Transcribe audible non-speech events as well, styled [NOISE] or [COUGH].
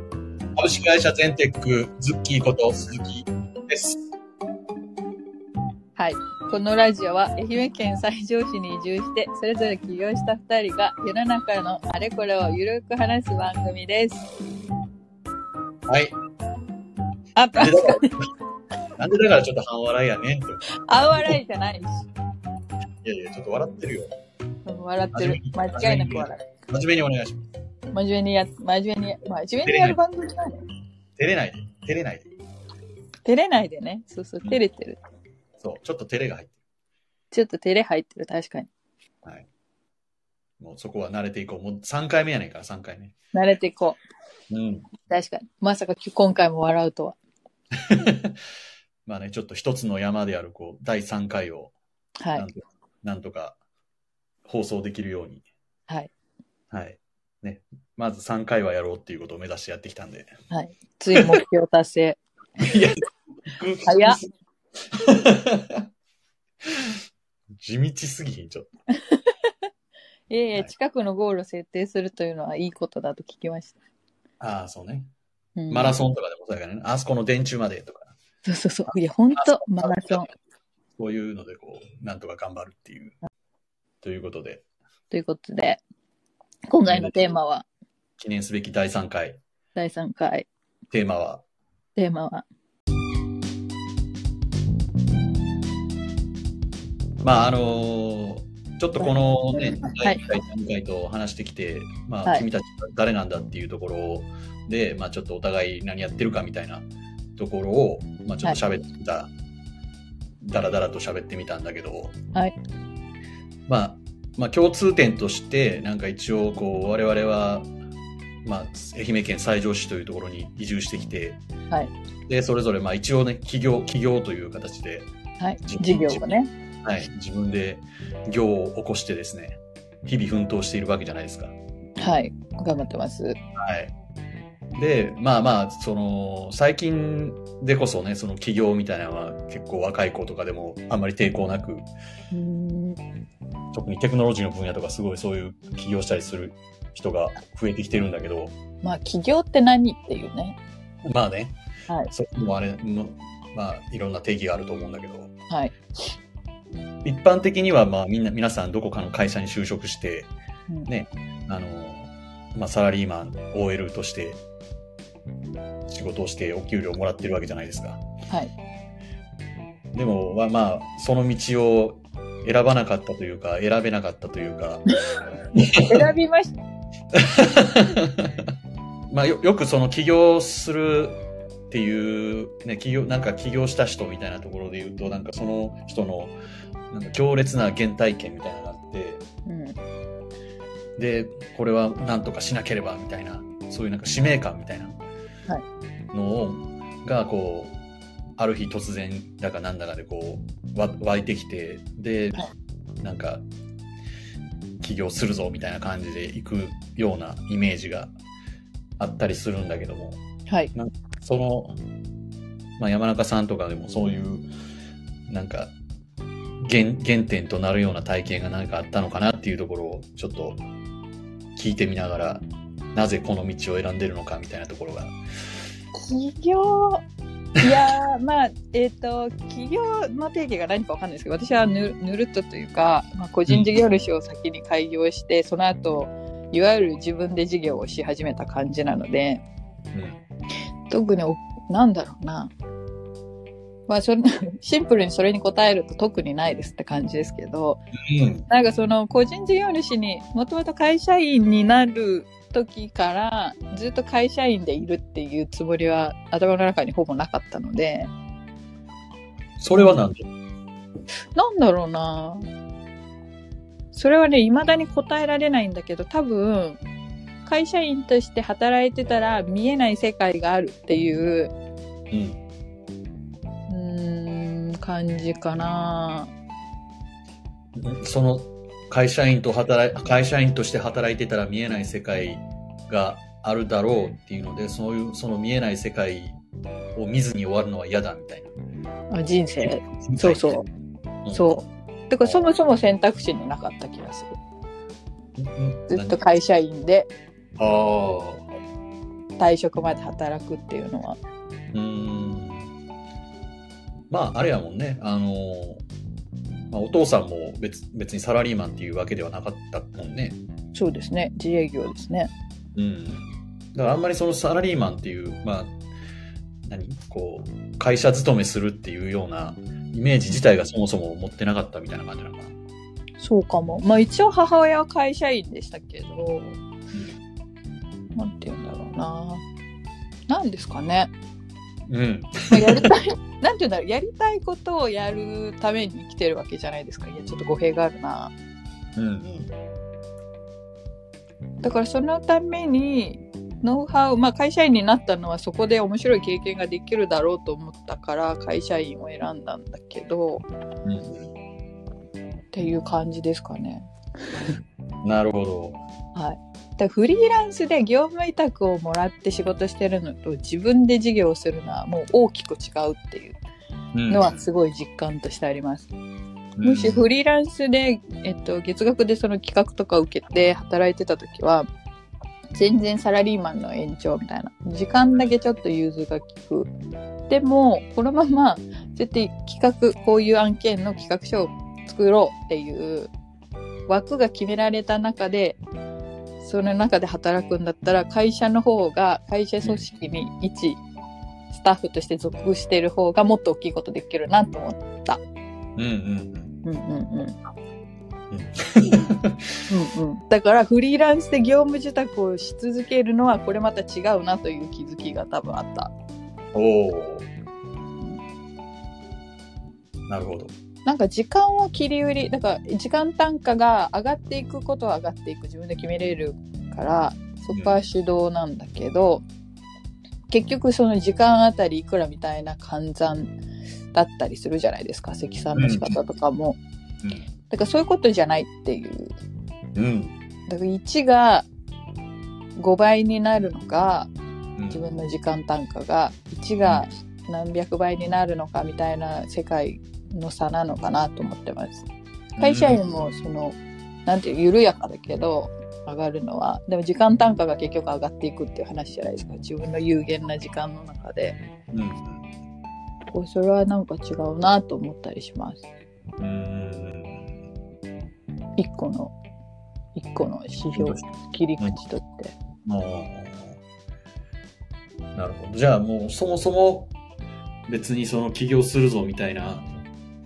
株式会社ゼンテック、ズッキーこと鈴木です。はい。このラジオは愛媛県西条市に移住して、それぞれ起業した2人が世の中のあれこれをゆるく話す番組です。はい。あ、なんでだから、 [LAUGHS] なんでだからちょっと半笑いやねんと。あ笑いじゃないし。いやいや、ちょっと笑ってるよ。笑ってる。間違いなく笑真面目にお願いします。う。真面目にや、真面目に、真面目にやる番組なの照れないで。照れないで。照れないでね。そうそう、照れてる。そう。ちょっと照れが入ってちょっと照れ入ってる、確かに。る。はい。もうそこは慣れていこう。もう3回目やねんから、3回目。慣れていこうん。う。確かに。まさか今回も笑うとは。まあね、ちょっと一つの山である、こう、第3回を、はないん。となんとか放送できるように。はい。はい。ね。まず3回はやろうっていうことを目指してやってきたんで。はい。つい目標達成。早っ。 [LAUGHS] 地道すぎひん、ちょっと。 [LAUGHS] いやいはや、い近くのゴールを設定するというのはいいことだと聞きました。ああ、そうね。うんマラソンとかでもそうやからね。あそこの電柱までとか、そうそうそう。いや、ほんと、マラソン。そういうので、こう、なんとか頑張るっていう。ということで、ということで、今回のテーマは、記念すべき第3回、第3回、テーマは、テーマは、まあ、あのーちょっとこのね、はい第1回、3回と話してきて、まはあ、い君たちが誰なんだっていうところで、まあ、ちょっとお互い何やってるかみたいなところを、まあ、ちょっと喋ってみた、だらだらと喋ってみたんだけど、はいまあ、まあ、共通点として、なんか一応、こう、我々は、まあ、愛媛県西条市というところに移住してきて、はいで、それぞれ、まあ、一応ね、起業、起業という形で、はい、じ授業をね。はい、自分で業を起こしてですね、日々奮闘しているわけじゃないですか。はい、頑張ってます。はい。で、まあまあ、その、最近でこそね、その起業みたいなのは結構若い子とかでもあんまり抵抗なく、うーん特にテクノロジーの分野とかすごいそういう起業したりする人が増えてきてるんだけど、まあ、起業って何っていうね。まあね、はいそこもあれも、まあいろんな定義があると思うんだけど、はい。一般的にはまあみんな、皆さんどこかの会社に就職して、うんねあの、まあ、サラリーマン、OL として、仕事をしてお給料もらってるわけじゃないですか。はい。でも、まあ、まあ、その道を選ばなかったというか、選べなかったというか、選びました。まあ、よよくその起業するっていう、ね、起業、なんか起業した人みたいなところで言うと、なんかその人の、なんか強烈な原体験みたいなのがあって、うん。でこれはなんとかしなければみたいなそういうなんか使命感みたいなのを、がこうある日突然だかなんだかでこうわ湧いてきてではなんか起業するぞみたいな感じで行くようなイメージがあったりするんだけどもはい。その、まあ、山中さんとかでもそういうなんか原原点となるような体験が何かあったのかなっていうところをちょっと聞いてみながらなぜこの道を選んでるのかみたいなところが起業。いやー、まあ、えっ、と、起業の定義が何かわかんないですけど、私はぬぬるっとというか、まあ、個人事業主を先に開業して、その後、いわゆる自分で事業をし始めた感じなので、特におなんだろうな、まあ、それシンプルにそれに答えると特にないですって感じですけどうん、うん、なんかその個人事業主にもともと会社員になる時からずっと会社員でいるっていうつもりは頭の中にほぼなかったのでそれはなんでなんだろうなそれはね未だに答えられないんだけど多分会社員として働いてたら見えない世界があるっていううんうーん感じかなその会社員と働い会社員として働いてたら見えない世界があるだろうっていうのでそういうその見えない世界を見ずに終わるのは嫌だみたいな。あ人生そうそううそうだからそもそも選択肢になかった気がすうん。るずっと会社員でああ。退職まで働くっていうのはうーんまああれやもんねあのー、まあ、お父さんも別別にサラリーマンっていうわけではなかったもんねそうですね自営業ですねうんだからあんまりそのサラリーマンっていうまあ何こう会社勤めするっていうようなイメージ自体がそもそも持ってなかったみたいな感じなのかなそうかもまあ一応母親は会社員でしたけどなんて言うんだろうななんですかねうんまあやりたい [LAUGHS] なんて言うんだろうやりたいことをやるために生きてるわけじゃないですかいやちょっと語弊があるなうんだからそのためにノウハウ、まあ、会社員になったのはそこで面白い経験ができるだろうと思ったから会社員を選んだんだけどうんっていう感じですかね。なるほどだからフリーランスで業務委託をもらって仕事してるのと自分で事業をするのはもう大きく違うっていううんのはすごい実感としてあります。うんもしフリーランスで、えっと、月額でその企画とか受けて働いてた時は全然サラリーマンの延長みたいな時間だけちょっと融通が利くでもこのままそうやって企画こういう案件の企画書を作ろうっていう枠が決められた中でその中で働くんだったら会社の方が会社組織に一スタッフとして属している方がもっと大きいことできるなと思って。うんうんうんうんうんうんうんうんうん、だからフリーランスで業務受託をし続けるのはこれまた違うなという気づきが多分あったおおなるほどなんか時間を切り売りだから時間単価が上がっていくことは上がっていく自分で決めれるからそこは手動なんだけど、結局その時間あたりいくらみたいな換算だったりするじゃないですか積算の仕方とかも、うんだからそういうことじゃないっていううんだから1が5倍になるのかうん自分の時間単価が1が何百倍になるのかみたいな世界の差なのかなと思ってます。会社員もその、なんていう緩やかだけど上がるのはでも時間単価が結局上がっていくっていう話じゃないですか自分の有限な時間の中でうんこうそれはなんか違うなと思ったりしますうんうん1個の1個の指標切り口とって。あーなるほどじゃあもうそもそも別にその起業するぞみたいな